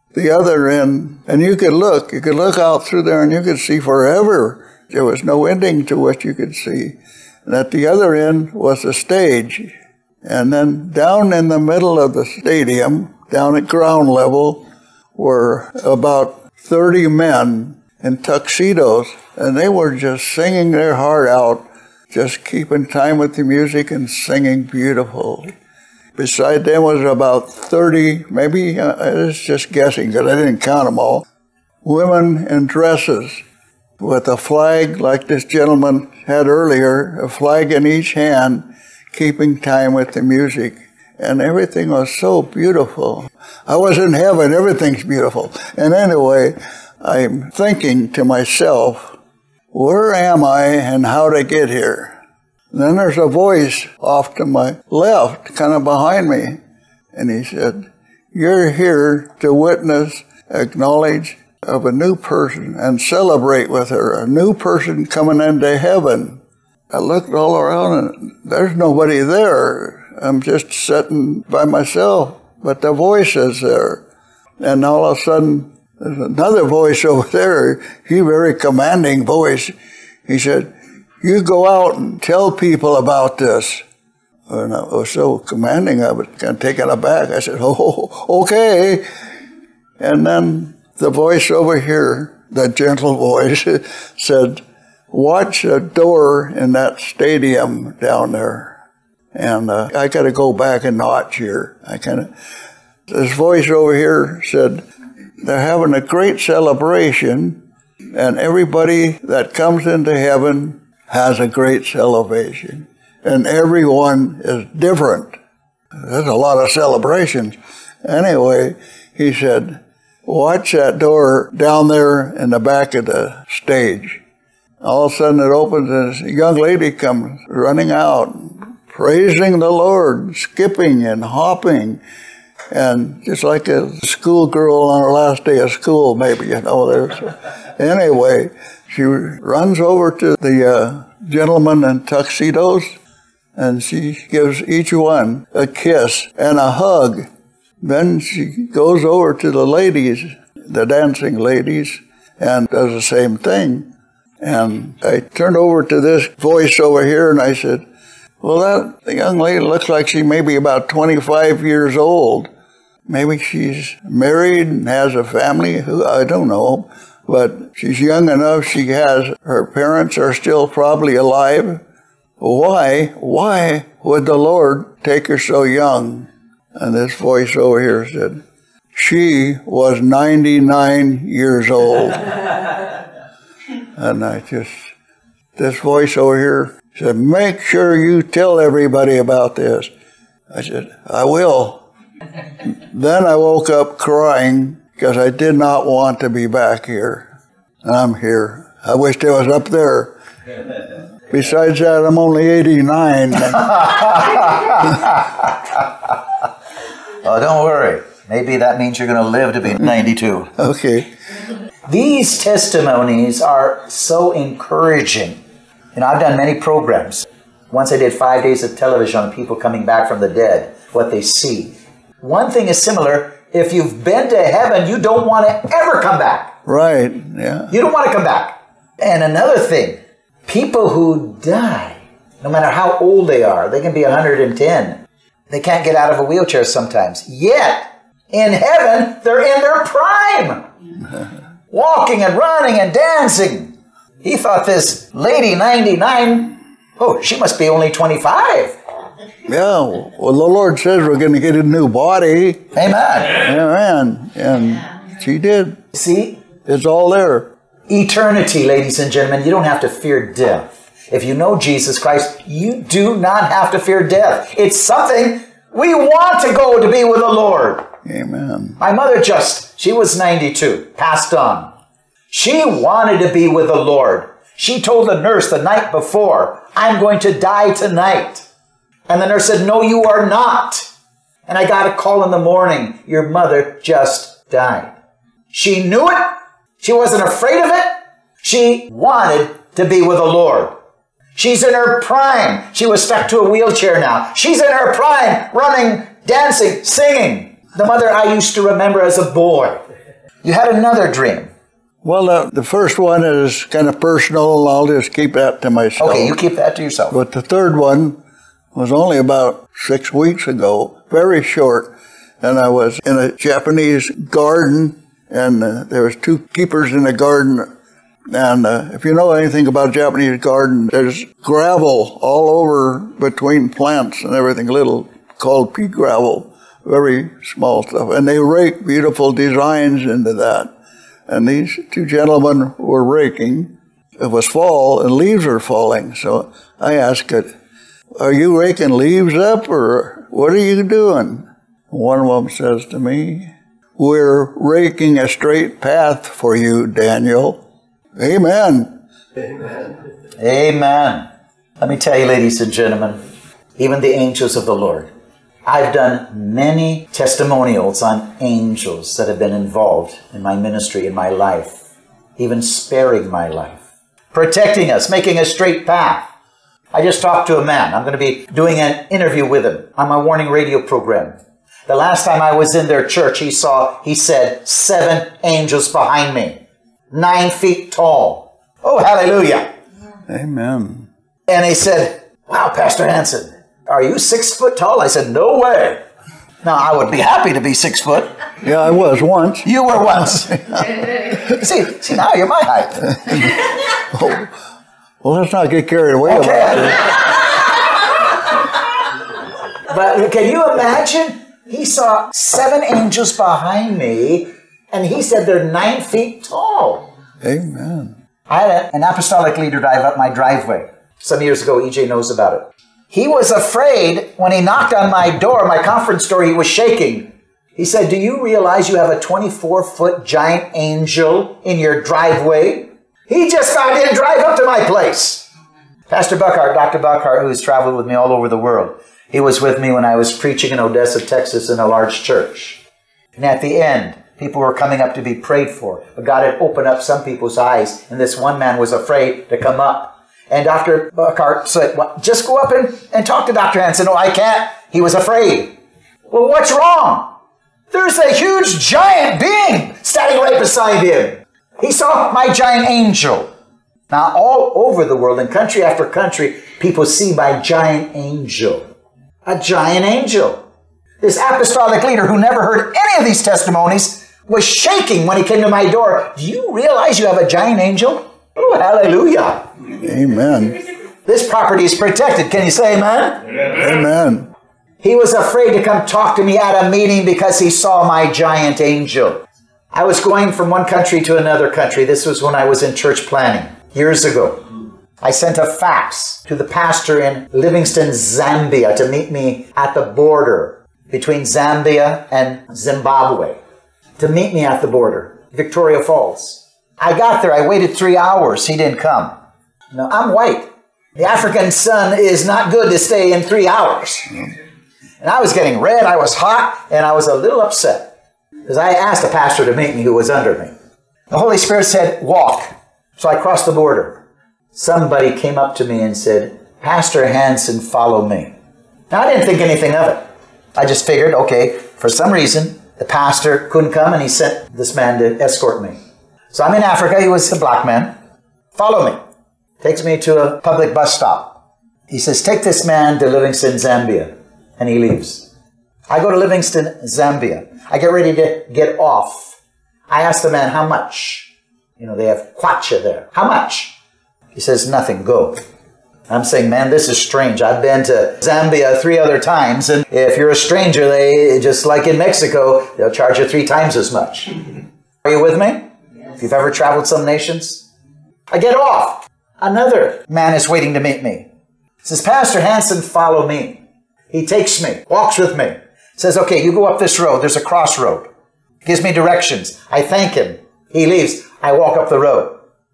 the other end, and you could look, you could look out through there and you could see forever. There was no ending to what you could see. And at the other end was the stage. And then down in the middle of the stadium, down at ground level, were about 30 men in tuxedos, and they were just singing their heart out, just keeping time with the music and singing beautiful. Beside them was about 30, maybe, uh, was just guessing because I didn't count them all, women in dresses with a flag like this gentleman had earlier, a flag in each hand, keeping time with the music. And everything was so beautiful. I was in heaven, everything's beautiful. And anyway, I'm thinking to myself, where am I and how to get here? And then there's a voice off to my left, kind of behind me. And he said, You're here to witness, acknowledge of a new person and celebrate with her, a new person coming into heaven. I looked all around and there's nobody there. I'm just sitting by myself, but the voice is there. And all of a sudden, there's another voice over there, he very commanding voice. He said, you go out and tell people about this. And I was so commanding, I was kind of taken aback. I said, oh, okay. And then the voice over here, the gentle voice, said, watch a door in that stadium down there. And uh, I got to go back a notch here. I kind of, this voice over here said, they're having a great celebration, and everybody that comes into heaven has a great celebration. And everyone is different. There's a lot of celebrations. Anyway, he said, watch that door down there in the back of the stage. All of a sudden it opens and this young lady comes running out, praising the Lord, skipping and hopping, and just like a schoolgirl on her last day of school, maybe, you know. There's, anyway, she runs over to the uh, gentlemen in tuxedos, and she gives each one a kiss and a hug. Then she goes over to the ladies, the dancing ladies, and does the same thing. And I turned over to this voice over here and I said, Well, that young lady looks like she may be about 25 years old. Maybe she's married and has a family. Who I don't know. But she's young enough. She has, her parents are still probably alive. Why, why would the Lord take her so young? And this voice over here said, she was 99 years old. and I just, this voice over here said, make sure you tell everybody about this. I said, I will. then I woke up crying because I did not want to be back here. And I'm here. I wished I was up there. Besides that, I'm only 89. Oh, don't worry. Maybe that means you're going to live to be 92. Okay. These testimonies are so encouraging. You know, I've done many programs. Once I did five days of television on people coming back from the dead, what they see. One thing is similar. If you've been to heaven, you don't want to ever come back. Right. Yeah. You don't want to come back. And another thing, people who die, no matter how old they are, they can be 110. They can't get out of a wheelchair sometimes. Yet, in heaven, they're in their prime, walking and running and dancing. He thought this lady, 99, oh, she must be only 25. Yeah. Well, the Lord says we're going to get a new body. Amen. Amen. And she did. See, It's all there. eternity, ladies and gentlemen, you don't have to fear death. If you know Jesus Christ, you do not have to fear death. It's something we want to go to be with the Lord. Amen. My mother just, she was 92, passed on. She wanted to be with the Lord. She told the nurse the night before, I'm going to die tonight. And the nurse said, No, you are not. And I got a call in the morning, Your mother just died. She knew it. She wasn't afraid of it. She wanted to be with the Lord. She's in her prime. She was stuck to a wheelchair now. She's in her prime, running, dancing, singing. The mother I used to remember as a boy. You had another dream. Well, uh, the first one is kind of personal. I'll just keep that to myself. Okay, you keep that to yourself. But the third one was only about six weeks ago, very short. And I was in a Japanese garden, and uh, there was two keepers in the garden. And uh, if you know anything about Japanese garden, there's gravel all over between plants and everything, little called pea gravel, very small stuff. And they rake beautiful designs into that. And these two gentlemen were raking. It was fall and leaves were falling. So I asked it, are you raking leaves up or what are you doing? One of them says to me, We're raking a straight path for you, Daniel. Amen. Amen. Amen. Let me tell you, ladies and gentlemen, even the angels of the Lord. I've done many testimonials on angels that have been involved in my ministry, in my life, even sparing my life, protecting us, making a straight path. I just talked to a man. I'm going to be doing an interview with him on my warning radio program. The last time I was in their church, he saw, he said, seven angels behind me, nine feet tall. Oh, hallelujah. Amen. And he said, Wow, Pastor Hanson, are you six foot tall? I said, No way. Now, I would be happy to be six foot. Yeah, I was once. You were once. see, see, now you're my height. oh, Well, let's not get carried away about Okay. this. But can you imagine? He saw seven angels behind me, and he said they're nine feet tall. Amen. I had an apostolic leader drive up my driveway some years ago. EJ knows about it. He was afraid when he knocked on my door, my conference door, he was shaking. He said, Do you realize you have a 24 foot giant angel in your driveway? He just thought he'd drive up to my place. Pastor Buckhart, Dr. Buckhart, who has traveled with me all over the world, he was with me when I was preaching in Odessa, Texas, in a large church. And at the end, people were coming up to be prayed for. But God had opened up some people's eyes, and this one man was afraid to come up. And Dr. Buckhart said, well, just go up and, and talk to Dr. Hanson. No, I can't. He was afraid. Well, what's wrong? There's a huge giant being standing right beside him. He saw my giant angel. Now, all over the world, in country after country, people see my giant angel. A giant angel. This apostolic leader who never heard any of these testimonies was shaking when he came to my door. Do you realize you have a giant angel? Oh, hallelujah. Amen. This property is protected. Can you say amen? Amen. He was afraid to come talk to me at a meeting because he saw my giant angel. I was going from one country to another country. This was when I was in church planning years ago. I sent a fax to the pastor in Livingstone, Zambia to meet me at the border between Zambia and Zimbabwe. To meet me at the border, Victoria Falls. I got there. I waited three hours. He didn't come. No, I'm white. The African sun is not good to stay in three hours. And I was getting red, I was hot, and I was a little upset because I asked a pastor to meet me who was under me. The Holy Spirit said, Walk. So I crossed the border. Somebody came up to me and said, Pastor Hansen, follow me. Now, I didn't think anything of it. I just figured, okay, for some reason, the pastor couldn't come and he sent this man to escort me. So I'm in Africa. He was a black man. Follow me. Takes me to a public bus stop. He says, Take this man to Livingstone, Zambia. And he leaves. I go to Livingstone, Zambia. I get ready to get off. I ask the man, How much? You know, they have kwacha there. How much? He says, Nothing. Go. I'm saying, man, this is strange. I've been to Zambia three other times, and if you're a stranger, they, just like in Mexico, they'll charge you three times as much. Are you with me? If you've ever traveled some nations, I get off. Another man is waiting to meet me. Says, Pastor Hansen, follow me. He takes me, walks with me, says, okay, you go up this road. There's a crossroad. Gives me directions. I thank him. He leaves. I walk up the road.